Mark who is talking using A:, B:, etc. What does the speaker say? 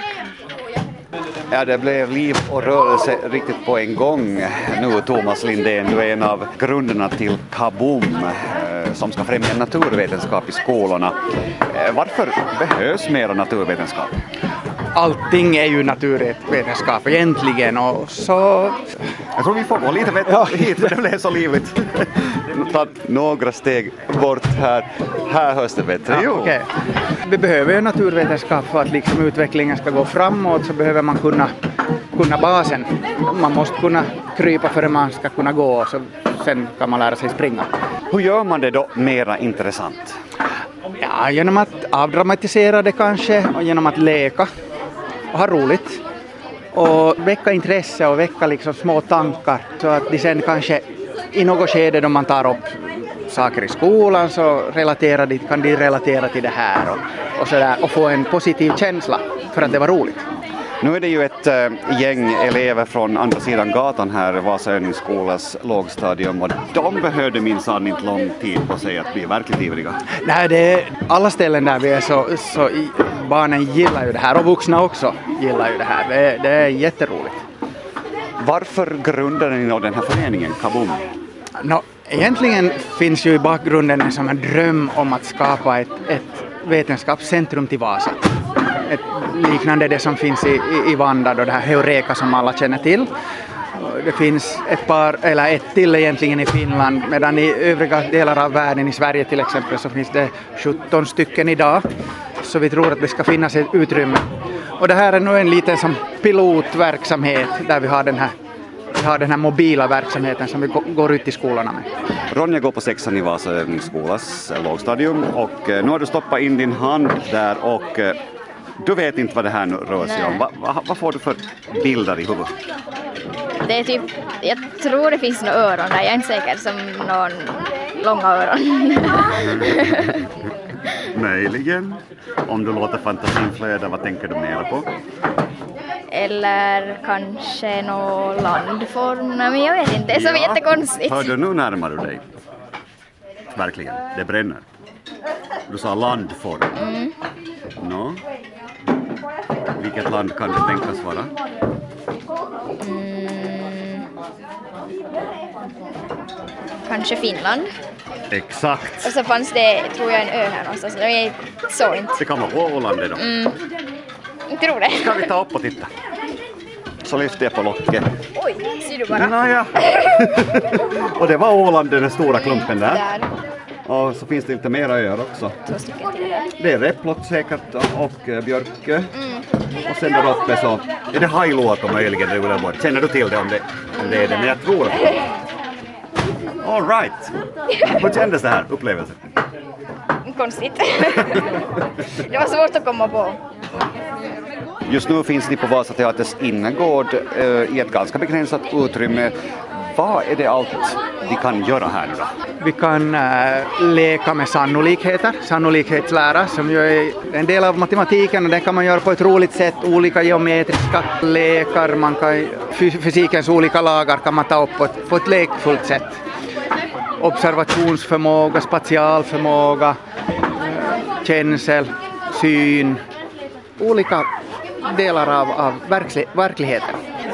A: Ja, det blev liv och rörelse riktigt på en gång. Nu Thomas Lindén, du är en av grunderna till Kaboom eh, som ska främja naturvetenskap i skolorna. Eh, varför behövs mera naturvetenskap?
B: Allting är ju naturvetenskap egentligen och så...
A: Jag tror vi får gå lite vet, ja. hit, det blev så livligt. Ta några steg bort här. Här hörs det bättre.
B: Ja, okay. Vi behöver ju naturvetenskap för att liksom utvecklingen ska gå framåt så behöver man kunna, kunna basen. Man måste kunna krypa före man ska kunna gå så sen kan man lära sig springa.
A: Hur gör man det då mera intressant?
B: Ja, genom att avdramatisera det kanske och genom att leka och ha roligt och väcka intresse och väcka liksom små tankar så att de sen kanske i något skede då man tar upp saker i skolan så relaterar de, kan de relatera till det här och, och, så där, och få en positiv känsla för att det var roligt.
A: Nu är det ju ett äh, gäng elever från andra sidan gatan här, Vasa övningsskolas lågstadium och de behövde minsann inte lång tid på sig att bli verkligt ivriga.
B: Nej, det är alla ställen där vi är så, så barnen gillar ju det här och vuxna också gillar ju det här. Det, det är jätteroligt.
A: Varför grundade ni då den här föreningen Kaboom?
B: No, egentligen finns ju i bakgrunden en sån dröm om att skapa ett, ett vetenskapscentrum till Vasa ett liknande det som finns i, i, i Vanda, då det här Heureka som alla känner till. Det finns ett par, eller ett till egentligen i Finland, medan i övriga delar av världen, i Sverige till exempel, så finns det 17 stycken idag. Så vi tror att det ska finnas ett utrymme. Och det här är nu en liten som pilotverksamhet där vi har den här vi har den här mobila verksamheten som vi går ut i skolorna med.
A: Ronja går på sexan i Vasa övningsskolas lågstadium och eh, nu har du stoppat in din hand där och eh, du vet inte vad det här nu rör sig om. Vad va, va får du för bilder i huvudet?
C: Det är typ, jag tror det finns några öron där, jag är inte säker, som någon långa öron.
A: Möjligen. Om du låter fantasin flöda, vad tänker du mer på?
C: Eller kanske någon landform, men jag vet inte, det är så ja. jättekonstigt.
A: Hör du, nu närmar du dig. Verkligen, det bränner. Du sa landform. Mm. No. Vilket land kan det tänkas vara? Mm.
C: Kanske Finland.
A: Exakt.
C: Och så fanns det, tror jag, en ö här någonstans. Jag såg inte.
A: Det kan vara Åland det då.
C: Mm. Jag tror det.
A: Ska vi ta upp och titta? Så lyfter jag på locket.
C: Oj, ser du bara.
A: Naja. och det var Åland, den stora klumpen där. där. Och så finns det lite mera öar också.
C: Två stycken till.
A: Det är Repplot säkert och uh, Björkö. Mm. Och sen där uppe så är det Hailuoto möjligen i Uleåborg. Känner du till det om, det om det är det? Men jag tror det. All right. Hur kändes det här upplevelsen?
C: Konstigt. det var svårt att komma på.
A: Just nu finns ni på Vasateaters innergård eh, i ett ganska begränsat utrymme. Vad är det allt vi kan göra här nu då?
B: Vi kan äh, leka med sannolikheter, sannolikhetslära som ju är en del av matematiken och den kan man göra på ett roligt sätt, olika geometriska lekar, man kan, fysikens olika lagar kan man ta upp på ett, på ett lekfullt sätt. Observationsförmåga, spatialförmåga, känsel, syn, olika delar av, av verkligheten.